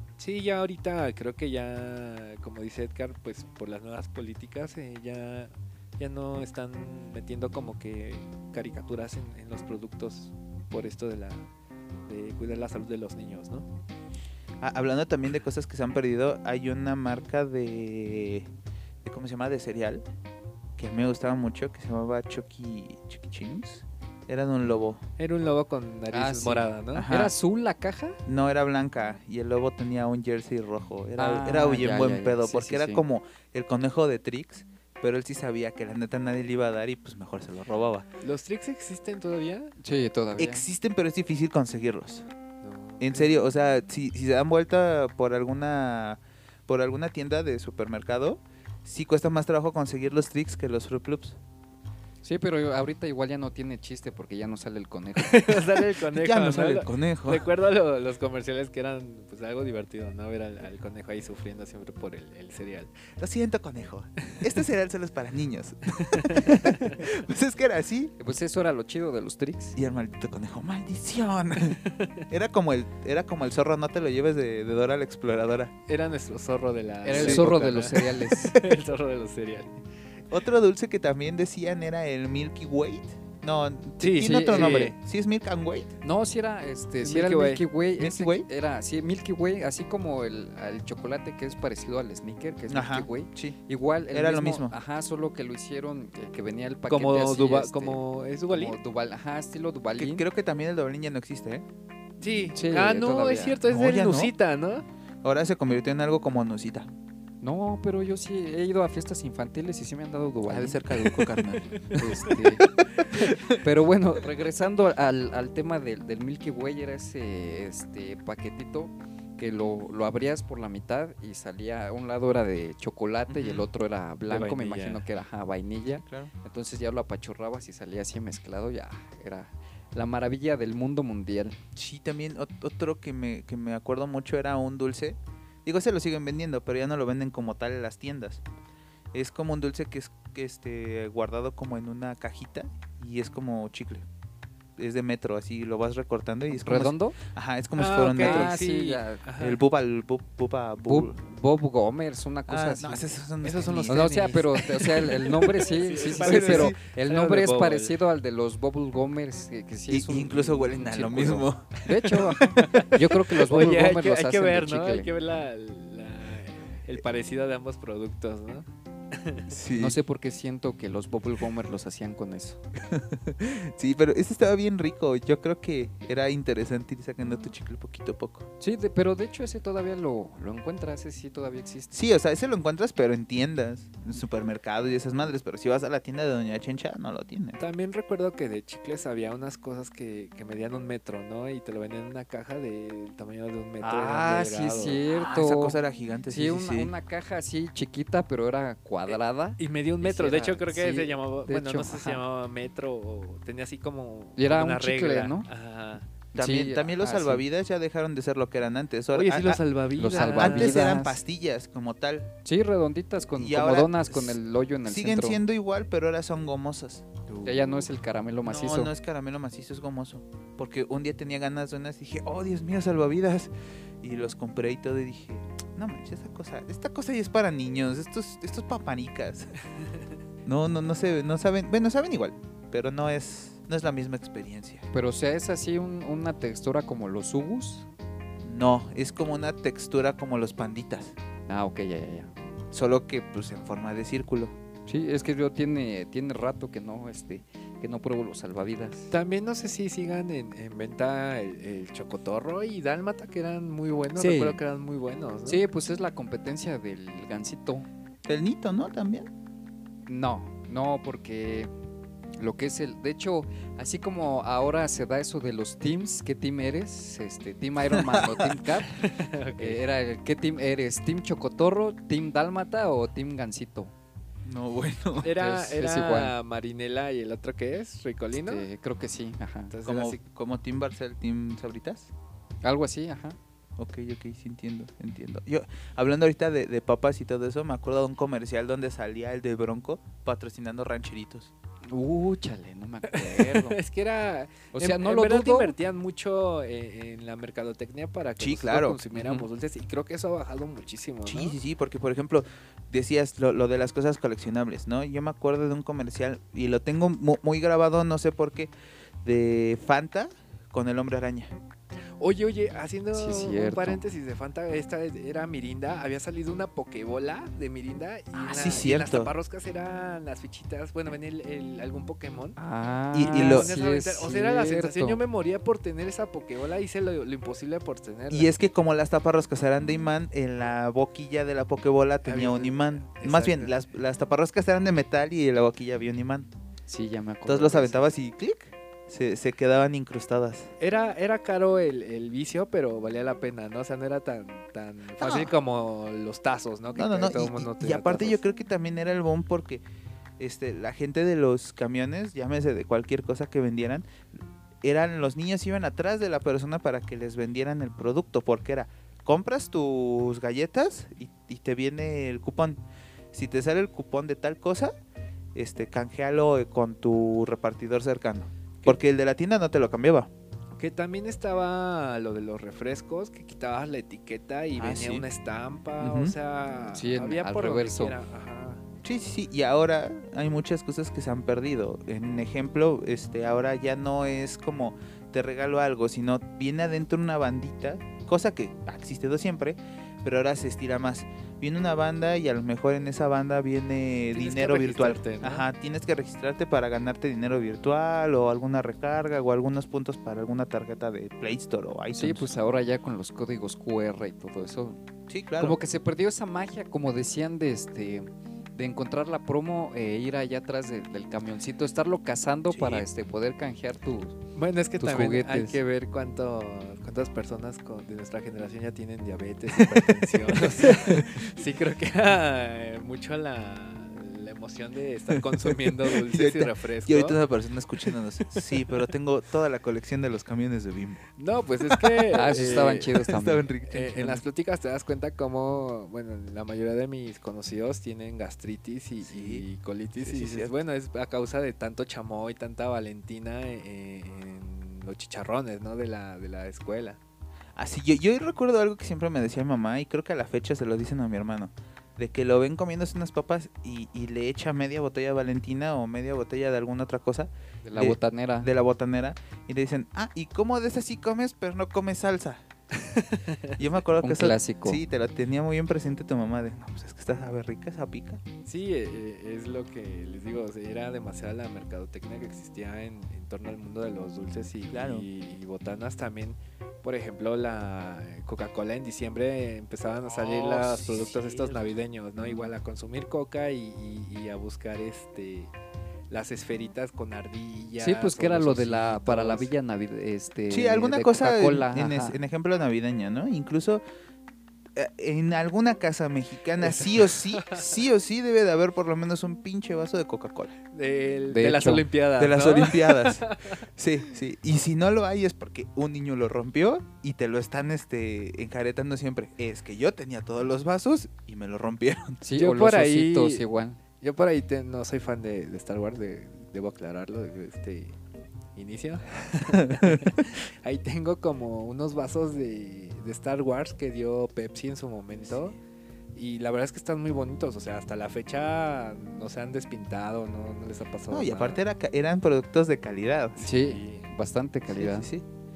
Sí, ya ahorita creo que ya, como dice Edgar, pues por las nuevas políticas eh, ya, ya no están metiendo como que caricaturas en, en los productos por esto de la de cuidar la salud de los niños, ¿no? Ah, hablando también de cosas que se han perdido, hay una marca de, de- ¿cómo se llama? de cereal que a mí me gustaba mucho que se llamaba Chucky Chucky Cheese. Era de un lobo. Era un lobo con nariz Ah, sí. morada, ¿no? Ajá. ¿Era azul la caja? No, era blanca y el lobo tenía un jersey rojo. Era, Ah, era bien ya, buen ya, ya. pedo Sí, porque sí, era sí. como el conejo de Trix, pero él sí sabía que la neta nadie le iba a dar y pues mejor se lo robaba. ¿Los tricks existen todavía? Sí, todavía. Existen, pero es difícil conseguirlos. No. En serio, o sea, si, si se dan vuelta por alguna por alguna tienda de supermercado, sí cuesta más trabajo conseguir los Trix que los Fruit Loops. Sí, pero ahorita igual ya no tiene chiste porque ya no sale el conejo. sale el conejo, ya ¿no? no sale el Lo- conejo. Recuerdo lo- los comerciales que eran pues algo divertido, ¿no? Ver al, al conejo ahí sufriendo siempre por el, el cereal. Lo siento, conejo. Este cereal solo es para niños. pues es que era así. Pues eso era lo chido de los tricks. Y el maldito conejo, maldición. era como el, era como el zorro, no te lo lleves de, de Dora la exploradora. Era nuestro zorro de la Era el Sí. zorro época, de ¿no? los cereales. el zorro de los cereales. Otro dulce que también decían era el Milky Way. No, Sí, tiene sí, otro eh, nombre. Sí es Milk and Wait. No, si era este, si Milky era el Way. Milky Way. ¿Milky ese Way? Era, sí, Milky Way, así como el, al chocolate que es parecido al sneaker, que es Ajá. Milky Way. Sí. Igual el Era lo mismo. Ajá, solo que lo hicieron, que, que venía el paquete como así, Duba- este, como es como Duvalín. Duval, ajá, estilo Que Duvalín. creo que también el doblín ya no existe, ¿eh? Sí. Sí, Ah, no, todavía. es cierto, es No, de ya no. Lucita, ¿no? Ahora se convirtió en algo como Nusita. No, pero yo sí he ido a fiestas infantiles y sí me han dado Ha Ah, de Duvalín. ser caduco, carnal. Este, pero bueno, regresando al, al tema del, del Milky Way, era ese este, paquetito que lo, lo abrías por la mitad y salía, un lado era de chocolate y el Ujú. otro era blanco, me vainilla. imagino que era ajá, vainilla. Claro. Entonces ya lo apachurrabas y salía así mezclado, ya era la maravilla del mundo mundial. Sí, también ot- otro que me, que me acuerdo mucho era un dulce. Digo, se lo siguen vendiendo, pero ya no lo venden como tal en las tiendas. Es como un dulce que es que este, guardado como en una cajita y es como chicle. Es de metro, así lo vas recortando y es como, si, ¿Redondo? ajá, es como si Ah, fuera un ok, metro. Ah, sí, ya. ajá. El buba, el bub, buba, bu- Bob, Bob Gomers, una cosa Ah, así. no, esos son, Esos son los No, no, o sea, pero o sea, el, el nombre sí, sí, sí, sí, Parece, pero sí. el Era nombre de es Bubble. parecido al de los Bubble Gomers, que, que sí es Y- un- incluso huelen un a lo círculo. mismo. De hecho, yo creo que los Bubble Oye, hay Gomers que, los hay que hacen de ver, ¿no? chicle. Hay que ver la- la- el parecido de ambos productos, ¿no? Sí. No sé por qué siento que los Bubble Gomers los hacían con eso. Sí, pero este estaba bien rico. Yo creo que era interesante ir sacando tu chicle poquito a poco. Sí, de- pero de hecho ese todavía lo, lo encuentras, ese sí todavía existe. Sí, o sea, ese lo encuentras, pero en tiendas, en supermercados y esas madres. Pero si vas a la tienda de Doña Chencha, no lo tienen. También recuerdo que de chicles había unas cosas que, que medían un metro, ¿no? Y te lo vendían en una caja del tamaño de un metro. Ah, de sí, grado. es cierto. Ah, esa cosa era gigante, sí, sí, sí, una, sí. Eh, una caja así chiquita, pero era cuadrada. Y medía un Y metro. sí de era- hecho, creo que sí, se llamaba. de Bueno, hecho, no sé si se ajá. llamaba metro o tenía así como. Y era una un chicle, regla. ¿no? Ajá. También, Sí, también los ajá, sí. salvavidas ya dejaron de ser lo que eran antes. Ahora- Oye, a- sí, los a- salvavidas. Ah, los antes salvavidas. eran pastillas como tal. Sí, redonditas, con, Y como ahora donas con el hoyo en el Siguen centro. siendo igual, pero ahora son gomosas. Ya, ya no es el caramelo macizo. No, no es caramelo macizo, es gomoso. Porque un día tenía ganas de unas y dije, oh Dios mío, salvavidas. Y los compré y todo y dije, no manches, esta cosa, esta cosa ya es para niños, estos, estos paparicas. no, no, no se, no saben, bueno, saben igual, pero no es, no es la misma experiencia. Pero o sea, es así un- una textura como los ubus. No, es como una textura como los panditas, Ah, ok, ya, ya, ya. solo que pues en forma de círculo. Sí, es que yo tiene, tiene rato que no, este, que no pruebo los salvavidas. También no sé si sigan en, en venta el, el chocotorro y dálmata, que eran muy buenos. Sí. Recuerdo que eran muy buenos. ¿no? Sí, pues es la competencia del gancito. El nito, ¿no? También. No, no, porque lo que es el, de hecho, así como ahora se da eso de los teams, ¿qué team eres? Este, Team Iron Man o Team Cap, Ok. eh, era el, ¿qué team eres? ¿Team Chocotorro, Team Dálmata o Team Gancito? No, bueno. Era, Es- es era igual. Marinela y el otro que es, Ricolino. Este, creo que sí, ajá. Entonces era Como, así- como Team Barcel, Team Sabritas. Algo así, ajá. Ok, ok, sí entiendo, entiendo. Yo, hablando ahorita de, de papas y todo eso, me acuerdo de un comercial donde salía el de Bronco patrocinando rancheritos. Uh, chale, no me acuerdo. es que era. O sea, en- no en lo verdad dudo. invertían mucho eh, en la mercadotecnia para que Sí, nosotros claro. consumiéramos Ujú. dulces. Y creo que eso ha bajado muchísimo. ¿no? Sí, sí, sí, porque por ejemplo, decías lo, lo de las cosas coleccionables, ¿no? Yo me acuerdo de un comercial y lo tengo mu- muy grabado, no sé por qué, de Fanta con el hombre araña. Oye, oye, haciendo Sí, es un cierto. paréntesis de Fanta, esta es- era Mirinda, había salido una pokebola de Mirinda y, Ah, en sí, y en las cierto. taparroscas eran las fichitas, bueno, venía el- el- algún Pokémon. Ah, Y- y Te lo- ponías a aventar, o sea, era la sensación, cierto. yo me moría por tener esa pokebola, hice lo, lo imposible por tenerla. Y es que como las taparroscas eran de imán, en la boquilla de la pokebola tenía Había- un imán. Más bien, las, exacto. las taparroscas eran de metal y en la boquilla había un imán. Sí, ya me acuerdo. Entonces los aventabas y clic, se, se quedaban incrustadas. Era, era caro el, el vicio, pero valía la pena, ¿no? O sea, no era tan, tan fácil como los tazos, ¿no? Que No, no, no. todo y- el mundo Y, y tenía aparte yo tazos. creo que también era el boom porque este, la gente de los camiones, llámese de cualquier cosa que vendieran, eran los niños iban atrás de la persona para que les vendieran el producto, porque era, compras tus galletas y, y te viene el cupón. Si te sale el cupón de tal cosa, este, canjealo eh, con tu repartidor cercano. Porque el de la tienda no te lo cambiaba. Que también estaba lo de los refrescos, que quitabas la etiqueta y Ah, venía sí. una estampa, o Ujú. sea, Sí, en- había al por donde reverso. quiera, ajá. Sí, sí, sí. Y ahora hay muchas cosas que se han perdido. En ejemplo, este, ahora ya no es como te regalo algo, sino viene adentro una bandita, cosa que ha existido siempre, pero ahora se estira más. Viene una banda y a lo mejor en esa banda viene Tienes que dinero virtual. registrarte, ¿no? Ajá, tienes que registrarte para ganarte dinero virtual o alguna recarga o algunos puntos para alguna tarjeta de Play Store o iTunes. Sí, pues ahora ya con los códigos QR y todo eso. sí, claro. Como que se perdió esa magia, como decían, de este de encontrar la promo e ir allá atrás de- del camioncito, estarlo cazando Sí. para este poder canjear tu... Bueno, es que Tus también hay juguetes. que ver cuánto, cuántas personas con- de nuestra generación ya tienen diabetes, hipertensión. o sea, sí creo que ah, mucho a la, la emoción de estar consumiendo dulces y, ahorita- refrescos. Y ahorita esa persona escuchándonos. Sí, pero tengo toda la colección de los camiones de Bimbo. No, pues es que... Ah, esos estaban eh, chidos también. Estaban ri- eh, en las pláticas te das cuenta cómo, bueno, la mayoría de mis conocidos tienen gastritis y, Sí. y colitis. Sí, y sí, dices, cierto. bueno, es a causa de tanto chamoy, tanta valentina eh, en los chicharrones, ¿no? De la, de la escuela. Así, yo, yo recuerdo algo que siempre me decía mi mamá y creo que a la fecha se lo dicen a mi hermano. De que lo ven comiéndose unas papas y, y le echa media botella de Valentina o media botella de alguna otra cosa De la de- botanera. de la botanera y le dicen, ah, ¿y cómo de esa sí comes pero no comes salsa? yo me acuerdo Un que eso- clásico. Sí, te la tenía muy bien presente tu mamá de, no, pues es que estás a ver rica esa pica. Sí, eh, eh, es lo que les digo, o sea, era demasiada la mercadotecnia que existía en, en torno al mundo de los dulces y, Claro. y- y botanas también. Por ejemplo, la Coca-Cola en diciembre empezaban a salir Oh, los sí, productos estos cierto. navideños, ¿no? Igual a consumir coca y, y- y a buscar este las esferitas con ardillas. Sí, pues o que era los lo de la para la ositos. villa Navidad, este Sí, alguna de cosa en, Coca-Cola, en es- ajá. en ejemplo navideña, ¿no? Incluso eh, en alguna casa mexicana sí o sí, sí o sí debe de haber por lo menos un pinche vaso de Coca-Cola. Del- De de, las hecho. Olimpiadas. De las ¿no? Olimpiadas. Sí, sí. Y si no lo hay es porque un niño lo rompió y te lo están este, encaretando siempre. Es que yo tenía todos los vasos y me lo rompieron. Sí, Yo o los por ahí- ositos igual. Yo por ahí te- no soy fan de, de Star Wars, de- debo aclararlo desde este inicio. ahí tengo como unos vasos de, de Star Wars que dio Pepsi en su momento. Y la verdad es que están muy bonitos, o sea, hasta la fecha no se han despintado, no, no les ha pasado. Oh, No, y nada. aparte era ca- eran productos de calidad. Sí, bastante Sí, calidad. Sí, sí.